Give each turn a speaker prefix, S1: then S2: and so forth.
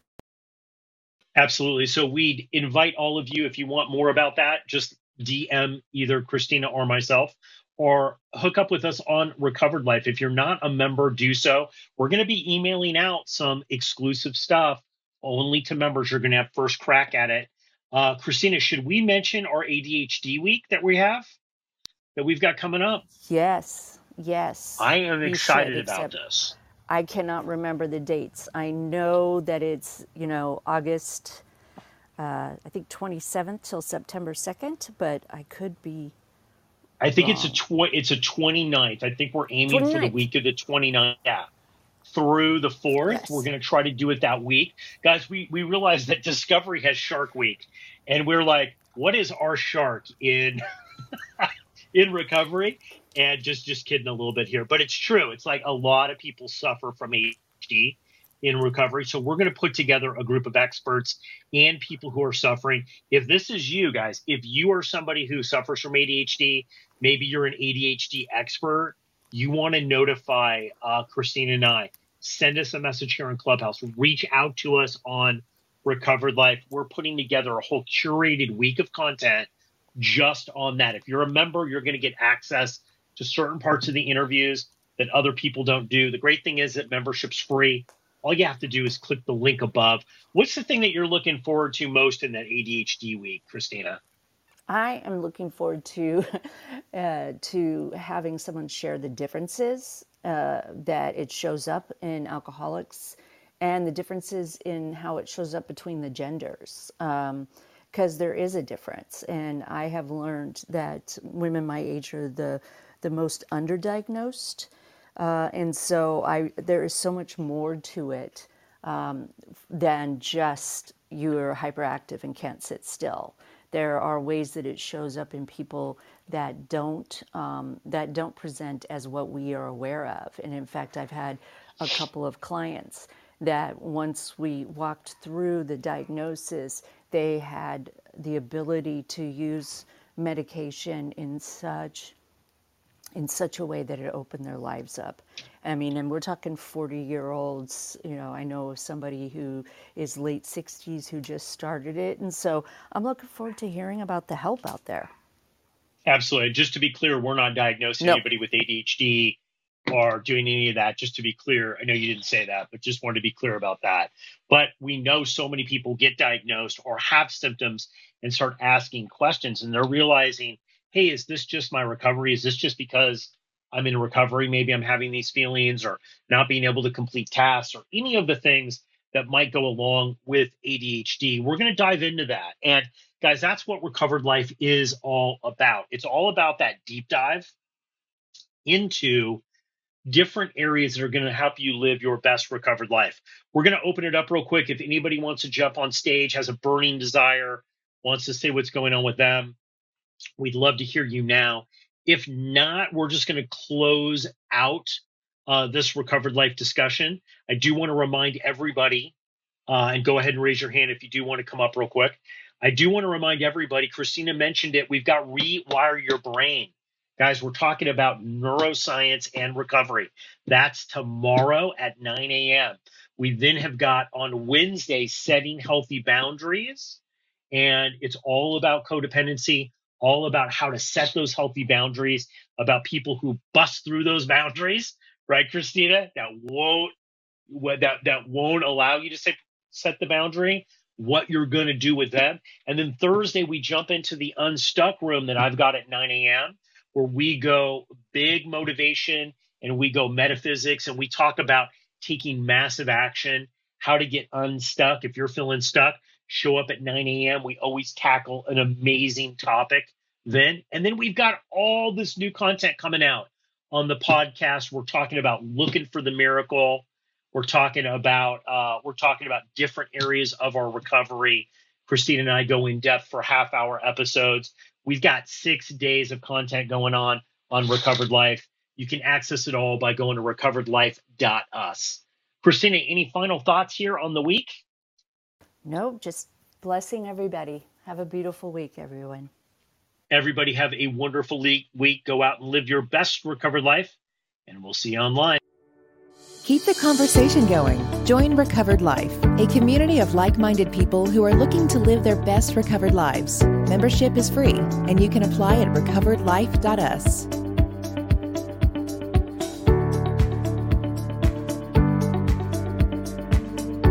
S1: Absolutely. So we'd invite all of you, if you want more about that, just DM either Kristina or myself, or hook up with us on Recovered Life. If you're not a member, do so. We're going to be emailing out some exclusive stuff only to members. You're going to have first crack at it. Uh, Kristina, should we mention our ADHD week that we have, that we've got coming up?
S2: Yes, yes.
S1: I am excited
S2: should,
S1: about
S2: except
S1: this.
S2: I cannot remember the dates. I know that it's, you know, August, uh, I think 27th till September 2nd, but I could be
S1: I think it's a tw- it's a 29th. I think we're aiming for the week of the 29th. Yeah. Through the 4th. We're going to try to do it that week. Guys, we, we realized that Discovery has Shark Week. And we're like, what is our shark in in recovery? And just just kidding a little bit here. But it's true. It's like a lot of people suffer from ADHD in recovery. So we're going to put together a group of experts and people who are suffering. If this is you guys, if you are somebody who suffers from ADHD, maybe you're an ADHD expert, you want to notify uh, Christine and I, send us a message here on Clubhouse, reach out to us on Recovered Life. We're putting together a whole curated week of content just on that. If you're a member, you're going to get access to certain parts of the interviews that other people don't do. The great thing is that membership's free. All you have to do is click the link above. What's the thing that you're looking forward to most in that ADHD week, Kristina?
S2: I am looking forward to uh, to having someone share the differences uh, that it shows up in alcoholics and the differences in how it shows up between the genders. Because there is a difference, and I have learned that women my age are the the most underdiagnosed, uh, and so I there is so much more to it than just you're hyperactive and can't sit still. There are ways that it shows up in people that don't um, that don't present as what we are aware of. And in fact, I've had a couple of clients that once we walked through the diagnosis, they had the ability to use medication in such in such a way that it opened their lives up. I mean, and we're talking 40 year olds. You know, I know of somebody who is late 60s who just started it. And so I'm looking forward to hearing about the help out there.
S1: Absolutely. Just to be clear, we're not diagnosing
S2: No.
S1: anybody with ADHD or doing any of that. Just to be clear, I know you didn't say that, but just wanted to be clear about that. But we know so many people get diagnosed or have symptoms and start asking questions, and they're realizing, hey, is this just my recovery? Is this just because I'm in recovery? Maybe I'm having these feelings or not being able to complete tasks or any of the things that might go along with ADHD. We're going to dive into that. And guys, that's what recovered life is all about. It's all about that deep dive into different areas that are going to help you live your best recovered life. We're going to open it up real quick. If anybody wants to jump on stage, has a burning desire, wants to say what's going on with them, we'd love to hear you now. If not, we're just going to close out uh, this recovered life discussion. I do want to remind everybody, uh, and go ahead and raise your hand if you do want to come up real quick. I do want to remind everybody, Kristina mentioned it, we've got Rewire Your Brain. Guys, we're talking about neuroscience and recovery. That's tomorrow at 9 a.m. We then have got on Wednesday setting healthy boundaries, and it's all about codependency, all about how to set those healthy boundaries, about people who bust through those boundaries, right, Kristina? That won't that that won't allow you to set set the boundary what you're going to do with them. And then Thursday, we jump into the unstuck room that I've got at 9 a.m., where we go big motivation and we go metaphysics and we talk about taking massive action, how to get unstuck. If you're feeling stuck, show up at 9 a.m. We always tackle an amazing topic then. And then we've got all this new content coming out on the podcast. We're talking about looking for the miracle. We're talking about uh, we're talking about different areas of our recovery. Kristina and I go in depth for half hour episodes. We've got six days of content going on on Recovered Life. You can access it all by going to recoveredlife.us. Kristina, any final thoughts here on the week?
S2: Nope, just blessing everybody. Have a beautiful week, everyone.
S1: Everybody have a wonderful week. Go out and live your best recovered life, and we'll see you online.
S3: Keep the conversation going. Join Recovered Life, a community of like minded people who are looking to live their best recovered lives. Membership is free, and you can apply at recoveredlife.us.